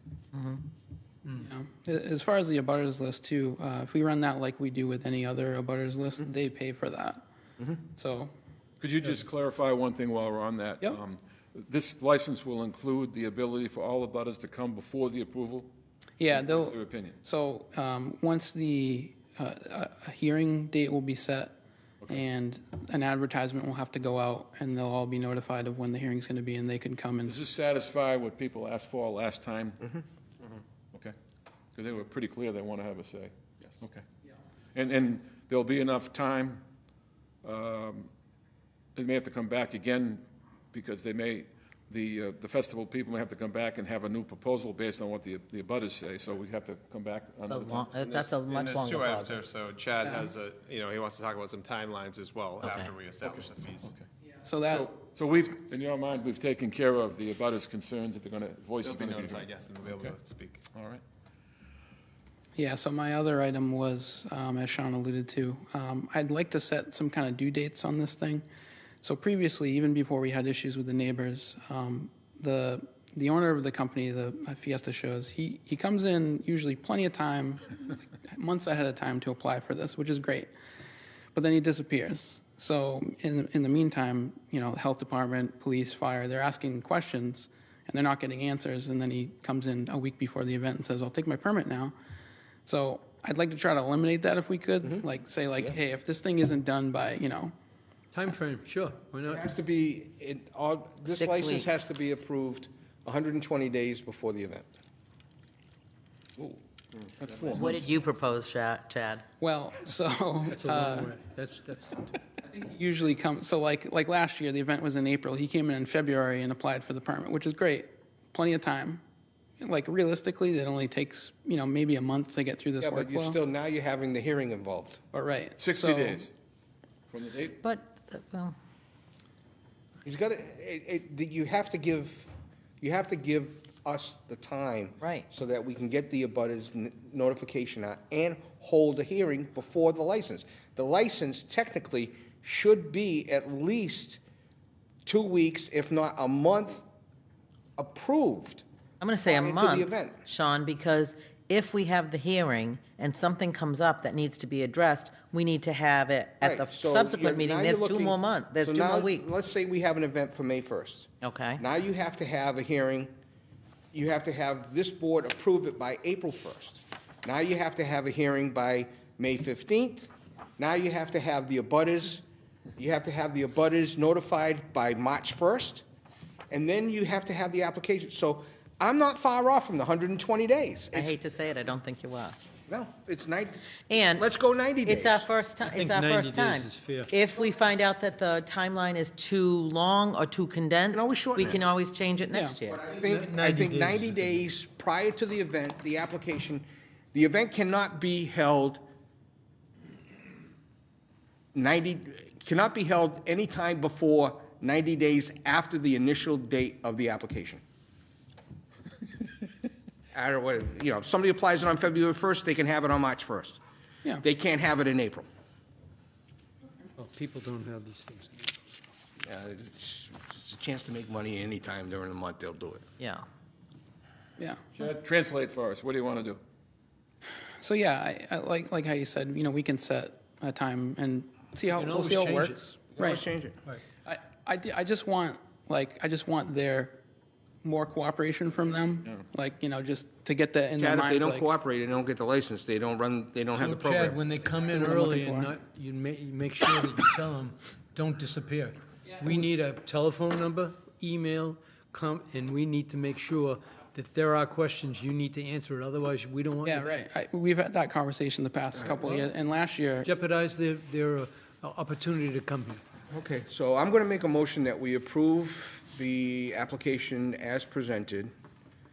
Yeah. A- As far as the abutters list too, uh, if we run that like we do with any other abutters list, they pay for that. So, Could you just clarify one thing while we're on that? Yep. Um, This license will include the ability for all the butters to come before the approval? yeah, they'll. That's their opinion. So, um, once the, uh, a, a hearing date will be set and an advertisement will have to go out and they'll all be notified of when the hearing's gonna be and they can come Does and, this satisfy what people asked for last time? Okay, because they were pretty clear they want to have a say. Yes. Okay. And, and there'll be enough time, um, they may have to come back again, because they may, the, uh, the festival people may have to come back and have a new proposal based on what the, the abutters say, so we have to come back That's another a time. long- uh, That's a much And there's longer two items project. here, so Chad has a, you know, he wants to talk about some timelines as well after we establish the fees. so that, So- So we've, in your mind, we've taken care of the abutters' concerns that they're going to, voice They'll is be going to be notified, heard. yes, and they'll be able to speak. All right. yeah, so my other item was, um, as Sean alluded to, um, I'd like to set some kind of due dates on this thing. So previously, even before we had issues with the neighbors, um, the, the owner of the company, the uh, Fiesta Shows, he, he comes in usually plenty of time, months ahead of time to apply for this, which is great. but then he disappears. So in in the meantime, you know, health department, police, fire, they're asking questions and they're not getting answers. And then he comes in a week before the event and says, "I'll take my permit now." So I'd like to try to eliminate that if we could, Mm-hmm. like say, like, "Hey, if this thing isn't done by you know Time frame, sure, why It not? has to be, it, all, this Six license weeks. has to be approved hundred and twenty days before the event. That's four What months. did you propose, Sha- Chad? Well, so That's a uh, long way. That's, that's, usually come so like like last year the event was in April. He came in in February and applied for the permit, which is great, plenty of time. Like realistically, it only takes you know maybe a month to get through this Yeah, workflow. but you're still, now you're having the hearing involved. but right, 60 so- days from the date? But, uh, well. He's got to, it, it, you have to give, you have to give us the time. Right. So that we can get the abutters n- notification out and hold a hearing before the license. The license technically should be at least two weeks, if not a month, approved. I'm going to say a Prior to the month, event. Sean, because if we have the hearing and something comes up that needs to be addressed, we need to have it at Right, the so subsequent you're- meeting. now There's you're two looking- more months, there's so two more now, weeks. Let's say we have an event for May first. Okay, Now you have to have a hearing, you have to have this board approve it by April 1st. Now you have to have a hearing by May 15th. Now you have to have the abutters, you have to have the abutters notified by March 1st. And then you have to have the application. So I'm not far off from the 120 days. I It's- hate to say it, I don't think you are. No, it's 90, And. let's go 90 days. It's our first time, it's think our 90 first days time. is fair. If we find out that the timeline is too long or too condensed. always shorten We it. can always change it next year. I think, I 90 think days is 90 a good- days prior to the event, the application, the event cannot be held 90, cannot be held any time before 90 days after the initial date of the application. I don't, know, you know, if somebody applies it on February 1st, they can have it on March 1st. Yeah. They can't have it in April. well, people don't have these things. Yeah, Uh, It's it's a chance to make money anytime during the month, they'll do it. Yeah. Yeah. Chad, translate for us. What do you want to do? So yeah, I, I like like how you said, you know, we can set a time and see how You can we'll see how always it change it. works. Let's Right. change it. I, I, di- I just want like I just want their more cooperation from them. Like you know, just to get that in their Chad, if minds. they don't like, cooperate, they don't get the license, they don't run, they don't have the So program. Chad, when they come in That's what I'm early looking and for. not, you make, you make sure that you tell them, don't disappear. We need a telephone number, email, come, and we need to make sure that there are questions you need to answer it, otherwise we don't want Yeah, to right. I, we've had that conversation the past couple of years, and last year, jeopardize their, their uh, opportunity to come here. Okay, so I'm going to make a motion that we approve the application as presented